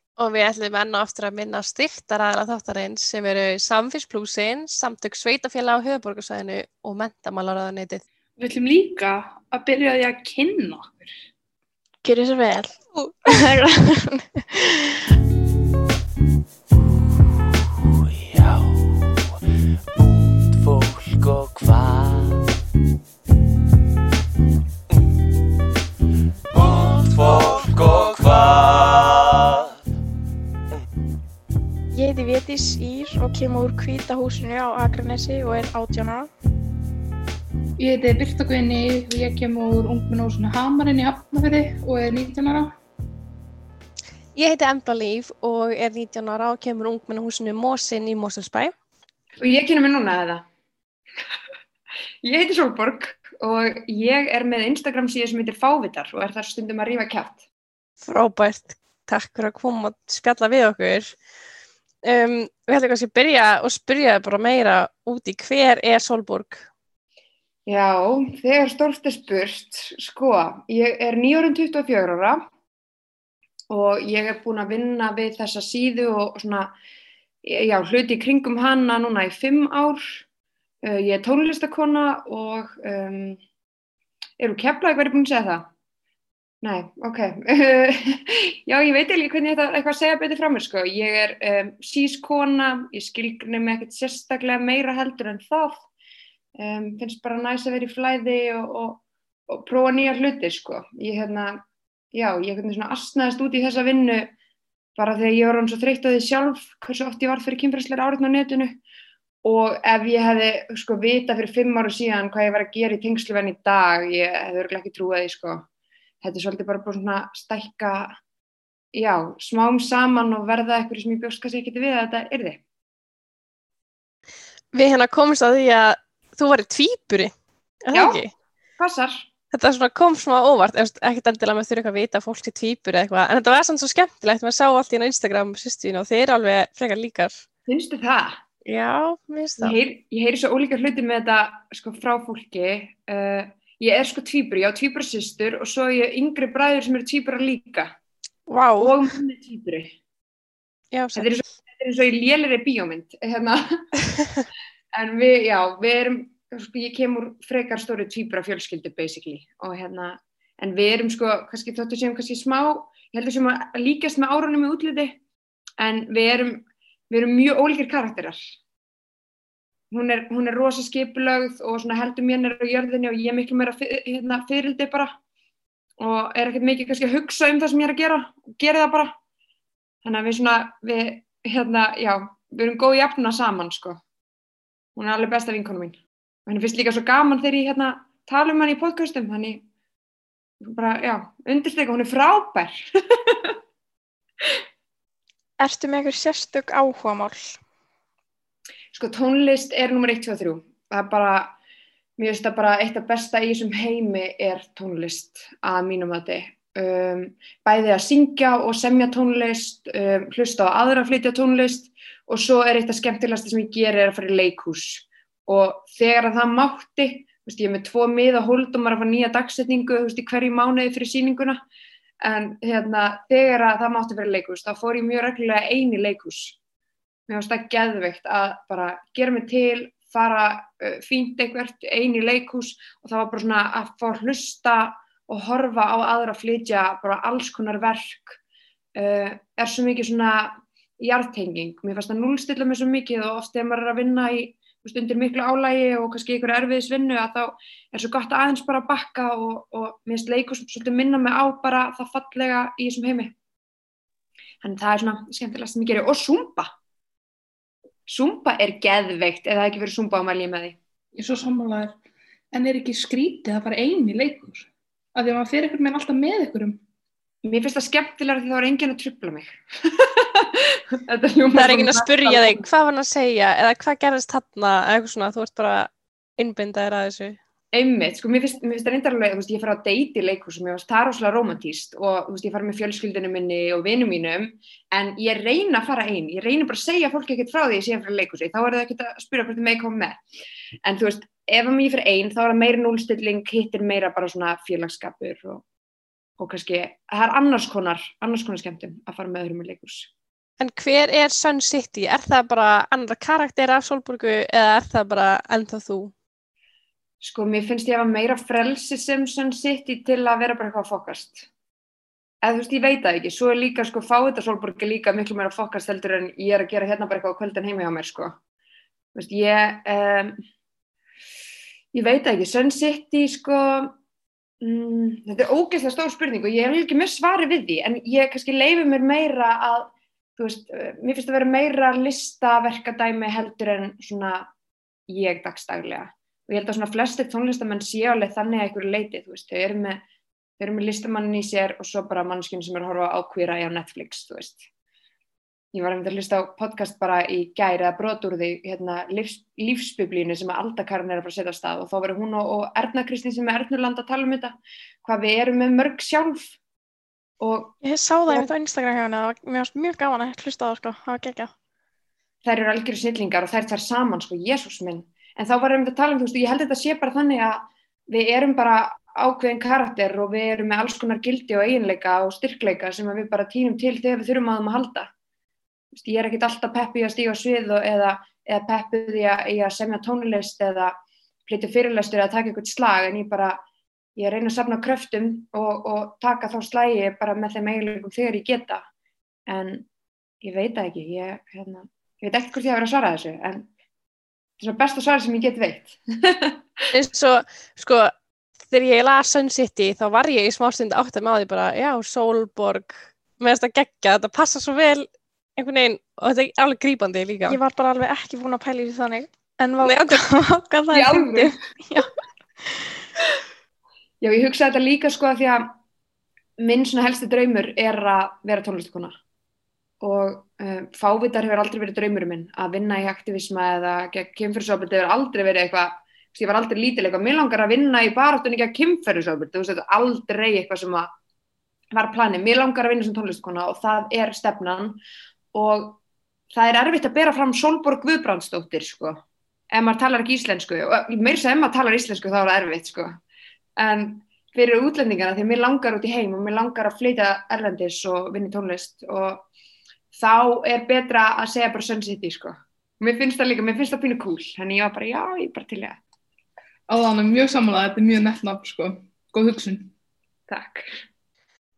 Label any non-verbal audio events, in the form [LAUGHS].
Og við ætlum enn og aftur að minna styrktaraðala þáttarins sem eru Samfélsplúsin, Samtök Sveitafélag á höfuborgarsvæðinu og Mentamálaráðaneytið. Við ætlum líka að byrja því að kynna okkur. Gjör svo vel. Ú. [LAUGHS] Já, ungt fólk og hvað Vétís Ír og kemur úr Hvíta húsinu á Akranesi og er 18 ára. Ég heiti Birta Guðni og ég kem úr ungmennósinu Hamarinn í Hafnafjörði og er 19 ára. Ég heiti Embla Líf og er 19 ára og kemur ungmennahúsinu Mósin í Móselsbæ. Og ég kynna mig núna eða. Ég heiti Solborg og ég er með Instagram síðu sem heitir Fávitar og er þar stundum að rífa kjátt. Frábært, takk fyrir að koma og spjalla við okkur. Um, við ætlum kannski að byrja og spyrja bara meira út í hver er Solborg? Já, þegar stórt er spurt, sko, ég er nýjórun 24 ára og ég er búin að vinna við þessa síðu og svona, já, hluti kringum hana núna í fimm ár. Uh, ég er tónlistakona og um, eru keflaði hverju búin að segja það? Nei, ok. [LAUGHS] Já, ég veit ekki hvernig ég ætla eitthvað að segja betur frá mér, sko. Ég er um, sískona, ég skilgrunni mig ekkert sérstaklega meira heldur en það. Um, finnst bara næs að vera í flæði og, og, og prófa nýja hluti, sko. Ég, hérna, já, ég hvernig svona asnaðist út í þessa vinnu bara þegar ég var hann svo þreytt á því sjálf, hversu oft ég var fyrir kynfræsleira áriðn á netinu og ef ég hefði, sko, vita fyrir fimm áru síðan hvað ég var að gera í tengsluvenn í dag, ég hefði örgulega ekki trúið því, sko þetta er svolítið bara búin svona stækka, já, smám saman og verða eitthvað sem ég bjóst kannski ekki við að þetta yrði. Við hérna komumst að því að þú varir tvíburi, er það Já. ekki? Passar. Þetta kom svona óvart, ekkert endilega með þurfa eitthvað að vita að fólk sé tvíburi eða eitthvað, en þetta var samt svo skemmtilegt, maður sá allt í hérna Instagram sýstíðinu og þeir eru alveg frekar líkar. Finnstu það? Já, finnst Ég það. heyri, ég heyri svo ólíka hluti með þetta sko frá fólki. Uh, ég er sko tvíburi, ég á tvíburasystur og svo er ég yngri bræður sem eru tvíburar líka. Vá, Og hún er já, Þetta er eins og, er í lélir bíómynd. Hérna. [LAUGHS] en við, já, við erum, sko, ég kem úr frekar stóri tvíbura fjölskyldu basically. Og hérna, en við erum sko, kannski þóttu sem kannski smá, ég heldur sem að líkast með árunum í útliti, en við erum, við erum mjög ólíkir karakterar. Hún er, hún er rosa skipulögð og heldur mér á jörðinni og ég er miklu meira fyr- hérna, fyrildi bara og er ekkert mikið kannski að hugsa um það sem ég er að gera og gera það bara. Þannig að við svona, við, hérna, já, við erum góð jafna saman, sko. Hún er alveg besta vinkonu mín. Og henni finnst líka svo gaman þegar ég, hérna, tala um hann í podcastum, þannig, bara, já, undirstryka, hún er frábær. [LAUGHS] Ertu með einhver sérstök áhugamál? Sko, tónlist er nummer 1, 2 og 3. Það er bara, mér finnst það bara eitt af besta í þessum heimi er tónlist að mínum að þið. Um, bæði að syngja og semja tónlist, um, hlusta á aðra að flytja tónlist og svo er eitt af skemmtilegasta sem ég gerir er að fara í leikhús. Og þegar að það mátti, veist, ég er með tvo miða hóldumar að fara nýja dagsetningu veist, hverju mánuði fyrir sýninguna, en hérna, þegar að það mátti í leikhús, þá fór ég mjög reglulega eini leikhús mér finnst það geðveikt að bara gera mig til, fara uh, fínt einhvert einu í leikhús og það var bara svona að fá að hlusta og horfa á aðra að flytja bara alls konar verk. Uh, er svo mikið svona jartenging, mér finnst það núlstilla mig svo mikið og oft þegar maður er að vinna í undir miklu álægi og kannski einhverju erfiðisvinnu að þá er svo gott að aðeins bara að bakka og, og mér finnst leikhús svolítið minna mig á bara það fallega í þessum heimi. Þannig það er svona skemmtilegast sem ég gerir og Zumba Zumba er geðveikt eða ekki verið Zumba á mæli með því. Ég svo sammálaður. En er ekki skrítið að fara einn í leikur? Af því að maður fer einhvern veginn alltaf með einhverjum. Mér finnst það skemmtilega því þá er enginn að trubla mig. [LAUGHS] Það er enginn að spurja þig, hvað var hann að segja eða hvað gerðist þarna, eða eitthvað svona, þú ert bara innbyndaðir að þessu. Einmitt, sko, mér finnst, finnst það reyndar alveg, þú veist, ég fara á leikhúsum, mér finnst það rosalega romantíst og, veist, ég fara með fjölskyldinu minni og vinum mínum, en ég reyna að fara einn, ég reyna bara að segja fólki ekkert frá því að ég sé að fara leikhúsi, þá er það ekkert að spyrja hvort þið með koma með. En þú veist, ef að mér fyrir einn þá er það meira núlstilling, hitt er meira bara svona félagsskapur og, og kannski, það er annars konar, annars konar skemmtum að fara með öðrum í leikús. En hver er Sun City? Er það bara Sko, mér finnst ég að hafa meira frelsi sem Sun City til að vera bara eitthvað að fokast. Eða þú veist, ég veit það ekki. Svo er líka, sko, er líka miklu meira fokast heldur en ég er að gera hérna bara eitthvað á kvöldin heima hjá mér, sko. Þú veist, ég, um, ég veit það ekki. Sun City, sko, mm, þetta er ógeðslega stór spurning og ég hef ekki mjög svari við því, en ég kannski leifi mér meira að, þú veist, mér finnst að vera meira listaverkadæmi heldur en svona ég dagstaglega og ég held að svona flestir tónlistamenn séu alveg þannig að einhverju leiti, þú veist, þau eru með, þau eru með listamannin í sér og svo bara mannskinn sem er að horfa á kvíra á Netflix, þú veist. Ég var að hlusta á podcast bara í gæri að brota úr því hérna, lífs, lífsbiblínu sem að Aldakarn er að fara að setja á stað og þá verður hún og, og Erna Kristín sem er Ernurland að tala um þetta, hvað við erum með mörg sjálf og Ég sá það einmitt á Instagram hjá henni, var mér varst mjög gaman að hlusta á það sko, það var geggjað. þær eru algjöru snillingar og þær þær saman, sko, Jésús minn. En þá var einmitt að tala um, þú veist, ég held að þetta sé bara þannig að við erum bara ákveðin karakter og við erum með alls konar gildi og eiginleika og styrkleika sem við bara týnum til þegar við þurfum að þeim að halda. Veist, ég er ekkit alltaf peppi að stíga á svið og, eða, eða peppuð í að, að semja tónlist eða flytja fyrirlestur eða taka eitthvað slag en ég bara, ég reyna að safna kröftum og, og taka þá slægi bara með þeim eiginleikum þegar ég geta. En ég veit ekki, ég, hérna, ég veit ekkert hvort ég hafa verið að svara þessu en þetta er svona besta svar sem ég get veit. [LAUGHS] eins og, sko, þegar ég las Sun City þá var ég í smástund átt að með á því bara, já, Solborg með þess að gegja, þetta passa svo vel einhvern veginn, og þetta er alveg grípandi líka. Ég var bara alveg ekki búin að pæla í því þannig, en var Nei, ok. hvað það Í alvöru? fyndið. [LAUGHS] Já, ég hugsaði þetta líka sko að því að minn svona helsti draumur er að vera tónlistakona og fávitar hefur aldrei verið draumurinn minn að vinna í aktivisma eða kynferðsofbeldi hefur aldrei verið eitthvað ég var aldrei lítil eitthvað, mér langar að vinna í baráttunni gegn kynferðsofbeldi, þú veist, þetta er aldrei eitthvað sem að var planið, mér langar að vinna sem tónlistakona og það er stefnan. Og það er erfitt að bera fram Solborg Guðbrandsdóttir sko, ef maður talar ekki íslensku og meir sem maður talar íslensku þá er það erfitt sko. En fyrir útlendingana því að mér langar út í heim og mér langar að flytja erlendis og vinna í tónlist og þá er betra að segja bara Sun City sko. Mér finnst það líka, mér finnst það pínu cool, þannig ég var bara já, ég er bara til í það. Áðan er mjög sammála, þetta er mjög nett nafn, sko. Góð hugsun. Takk.